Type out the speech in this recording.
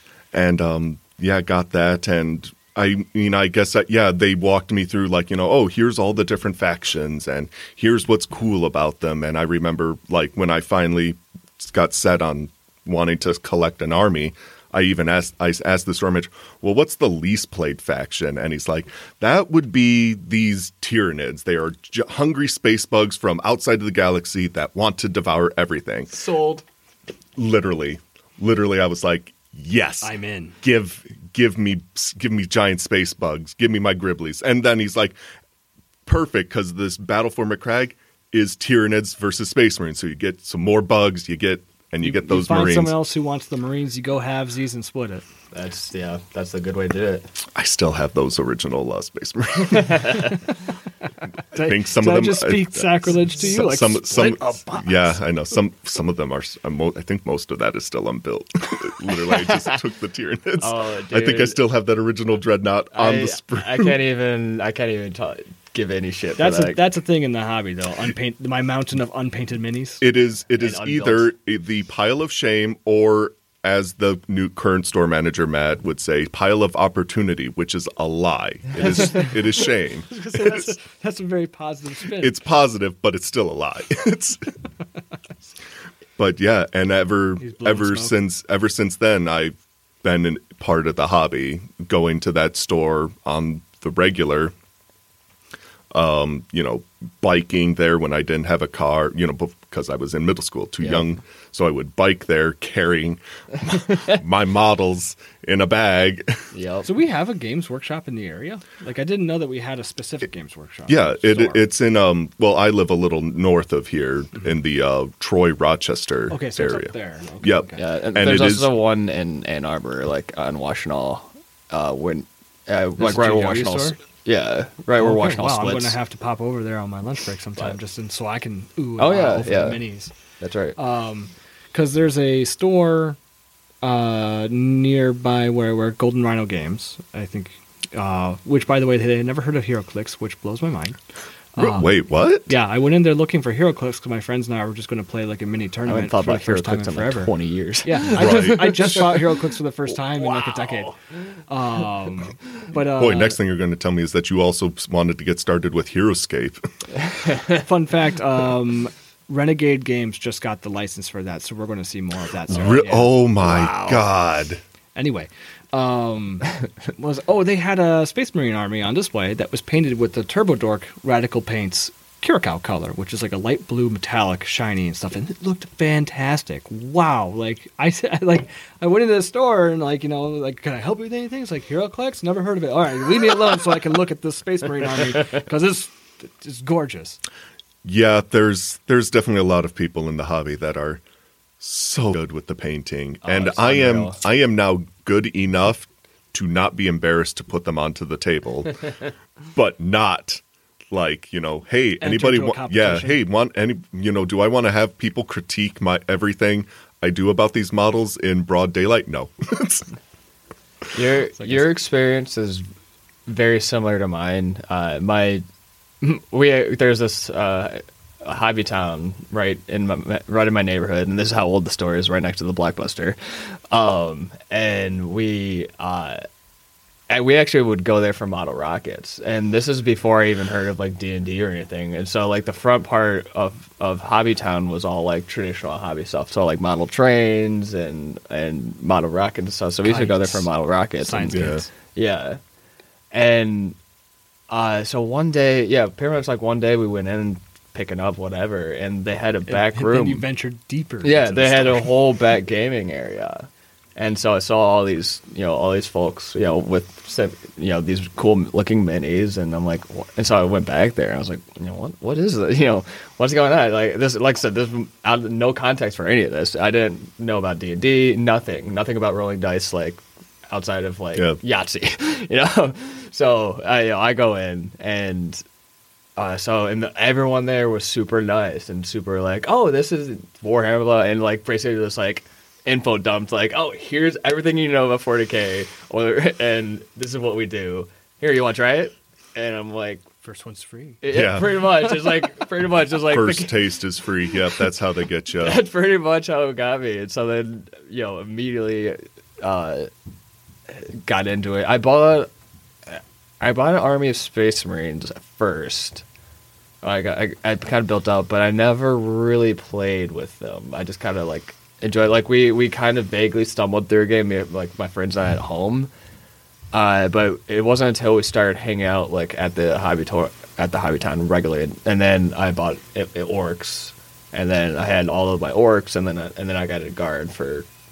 and um, yeah, got that, and I mean, I guess that yeah, they walked me through like you know, oh, here's all the different factions, and here's what's cool about them, and I remember like when I finally got set on wanting to collect an army. I even asked I asked the storm manager, "Well, what's the least played faction?" And he's like, "That would be these Tyranids. They are j- hungry space bugs from outside of the galaxy that want to devour everything." Sold. Literally, literally, I was like, "Yes, I'm in. give give me give me giant space bugs. Give me my Gribblies." And then he's like, perfect because this battle for McCrag is Tyranids versus Space Marines. So you get some more bugs, you get and you, get those find Marines. someone else who wants the Marines. You go halvesies and split it. That's yeah, that's the good way to do it. I still have those original uh, Space Marines. Did I think some did of I them- just speak uh, sacrilege to you? Some- like oh, some, some, split a box? yeah, I know. Some some of them are. s- I'm mo- I think most of that is still unbuilt. Literally, I just took the Tyranids. Oh, I think I dude. still have that original dreadnought on I, the sprue. I can't even. I can't even ta- give any shit. That's for a, that. that's a thing in the hobby though. Unpaint my mountain of unpainted minis. It is. It And is unbuilt. either the pile of shame or. As the new current store manager Matt would say, pile of opportunity, which is a lie. It is it is shame. So that's, a, that's a very positive spin. It's positive, but it's still a lie. It's But yeah, and ever He's blowing ever smoke. since ever since then I've been in part of the hobby, going to that store on the regular. Um, you know, biking there when I didn't have a car, you know, because I was in middle school, too Yeah. young. So I would bike there carrying my models in a bag. yep. so we have a games workshop in the area. Like I didn't know that we had a specific games workshop. Yeah, it, store. it's in um. Well, I live a little north of here in the uh, Troy Rochester Mm-hmm. okay. So area. it's up there. Okay, Yep. okay. yeah, and, And there's it also one in Ann Arbor, like on Washtenaw, uh, when uh, like a right where GW Washtenaw. store? Yeah, right where Okay, Washtenaw wow, I'm splits. gonna have to pop over there on my lunch break sometime, But- just in, so I can ooh and Oh, ah yeah, over yeah. the minis. That's right. uh, because there's a store uh, nearby where where Golden Rhino Games, I think. Uh, which, by the way, they never heard of HeroClix, which blows my mind. Ro- Wait, what? Yeah, I went in there looking for HeroClix because my friends and I were just going to play like a mini I tournament haven't thought for the about Hero first time Clicks in in like forever. 20 years. Yeah, I just Right. I just bought HeroClix for the first time in like a decade. Um, but uh, Boy, next thing you're going to tell me is that you also wanted to get started with Heroescape. fun fact: um, Renegade Games just got the license for that, so we're going to see more of that. soon. Re- Yeah. Oh my god! Anyway, um, was oh they had a Space Marine army on display that was painted with the Turbo Dork Radical Paints Curacao color, which is like a light blue, metallic, shiny and stuff, and it looked fantastic. Wow! Like I said, like I went into the store and like you know like can I help you with anything? It's like HeroClix, never heard of it. All right, leave me alone so I can look at this Space Marine army because it's it's gorgeous. Yeah, there's there's definitely a lot of people in the hobby that are so good with the painting, Oh, and it's I am unreal. I am now good enough to not be embarrassed to put them onto the table, but not like you know, hey, anybody, into a wa- yeah, competition. hey, want any, you know, do I want to have people critique my everything I do about these models in broad daylight? No, Your like a- your experience is very similar to mine. Uh, my we there's this uh, hobby town right in my right in my neighborhood, and this is how old the store is. Right next to the Blockbuster, um, and we. Uh, and we actually would go there for model rockets and this is before i even heard of like d&d or anything and so like the front part of of hobby town was all like traditional hobby stuff so like model trains and and model rockets and stuff so we used to go there for Kites. model rockets Science Yeah. games. yeah. And uh, so one day, yeah, pretty much like one day we went in picking up whatever, and they had a back And room. Then you ventured deeper. yeah, into the they had story. a whole back gaming area. And so I saw all these, you know, all these folks, you know, with, sim- you know, these cool looking minis, and I'm like, "Wha-" and so I went back there, and I was like, you know, what, what is this? You know, what's going on? Like this, like I said, this, I had no context for any of this. I didn't know about D and D, nothing, nothing about rolling dice, like outside of like Yeah. Yahtzee, you know. So I, you know, I go in, and uh, so and the, everyone there was super nice and super like, oh, this is Warhammer, blah," and like basically just like info dumped, like, oh, here's everything you know about 40k, or, and this is what we do. Here, you want to try it? And I'm like, First one's free. it, Yeah. pretty much. It's like pretty much just like the- first taste is free. Yep, that's how they get you. that's pretty much how it got me. And so then, you know, immediately uh, got into it. I bought I bought an army of Space Marines first. I got I, I kind of built up, but I never really played with them. I just kind of like enjoyed. Like we we kind of vaguely stumbled through a game. me- Like my friends and I at home. Uh, but it wasn't until we started hanging out like at the hobby tour at the hobby town regularly, and then I bought it, it orcs, and then I had all of my orcs, and then I, and then I got a guard for